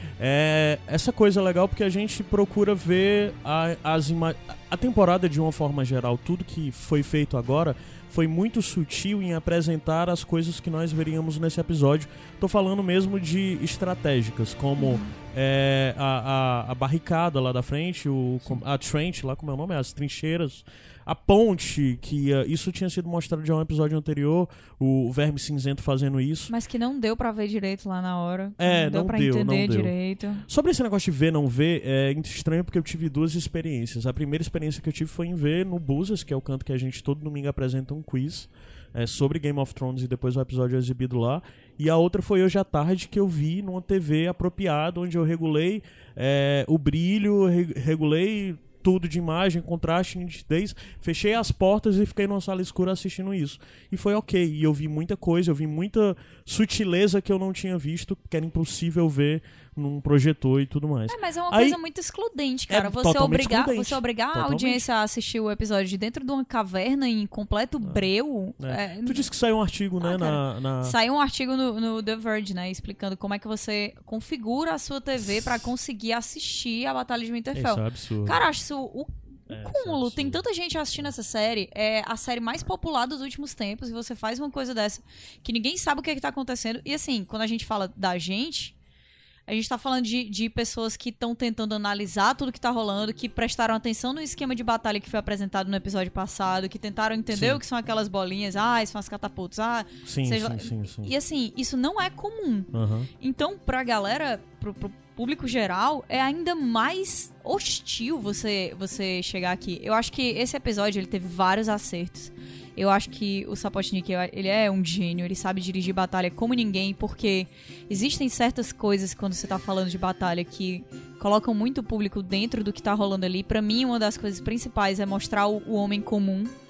É, essa coisa é legal porque a gente procura ver a, as a temporada de uma forma geral, tudo que foi feito agora foi muito sutil em apresentar as coisas que nós veríamos nesse episódio. Tô falando mesmo de estratégicas, como é, a, a, a barricada lá da frente, o, a trench, lá como é o nome, as trincheiras, a ponte, que ah, isso tinha sido mostrado já em um episódio anterior, o Verme Cinzento fazendo isso. Mas que não deu pra ver direito lá na hora. É, não deu não pra deu, entender deu. direito. Sobre esse negócio de ver não ver, é estranho porque eu tive duas experiências. A primeira experiência que eu tive foi em ver no Buzzas, que é o canto que a gente todo domingo apresenta um quiz é, sobre Game of Thrones e depois o episódio é exibido lá. E a outra foi hoje à tarde que eu vi numa TV apropriada, onde eu regulei é, o brilho, re- regulei tudo de imagem, contraste, nitidez, fechei as portas e fiquei numa sala escura assistindo isso. E foi ok. E eu vi muita coisa, eu vi muita sutileza que eu não tinha visto, que era impossível ver num projetor e tudo mais. É, mas é uma Aí- coisa muito excludente, cara. É você obrigar, excludente. você obrigar a Totalmente. audiência a assistir o episódio de dentro de uma caverna em completo breu. É. é, Tu disse que saiu um artigo, né, Ah, na, na- Saiu um artigo no, no The Verge, né, explicando como é que você configura a sua TV pra conseguir assistir a Batalha de Isso Winterfell. é absurdo. Cara, acho isso o É, isso é cúmulo. Tem tanta gente assistindo essa série. É a série mais popular dos últimos tempos. E você faz uma coisa dessa que ninguém sabe o que, é que tá acontecendo. E assim, quando a gente fala da gente, A gente tá falando de, de pessoas que estão tentando analisar tudo que tá rolando, que prestaram atenção no esquema de batalha que foi apresentado no episódio passado, que tentaram entender Sim. o que são aquelas bolinhas, ah, são as catapultas, ah. Sim, seja- sim, sim, sim. E assim, isso não é comum. Aham. Então, pra galera, pro, pro público geral, é ainda mais hostil você, você chegar aqui. Eu acho que esse episódio ele teve vários acertos. Eu acho que o Sapotnik, ele é um gênio, ele sabe dirigir batalha como ninguém, porque existem certas coisas quando você tá falando de batalha que colocam muito o público dentro do que tá rolando ali. Pra mim, uma das coisas principais é mostrar o, o homem comum.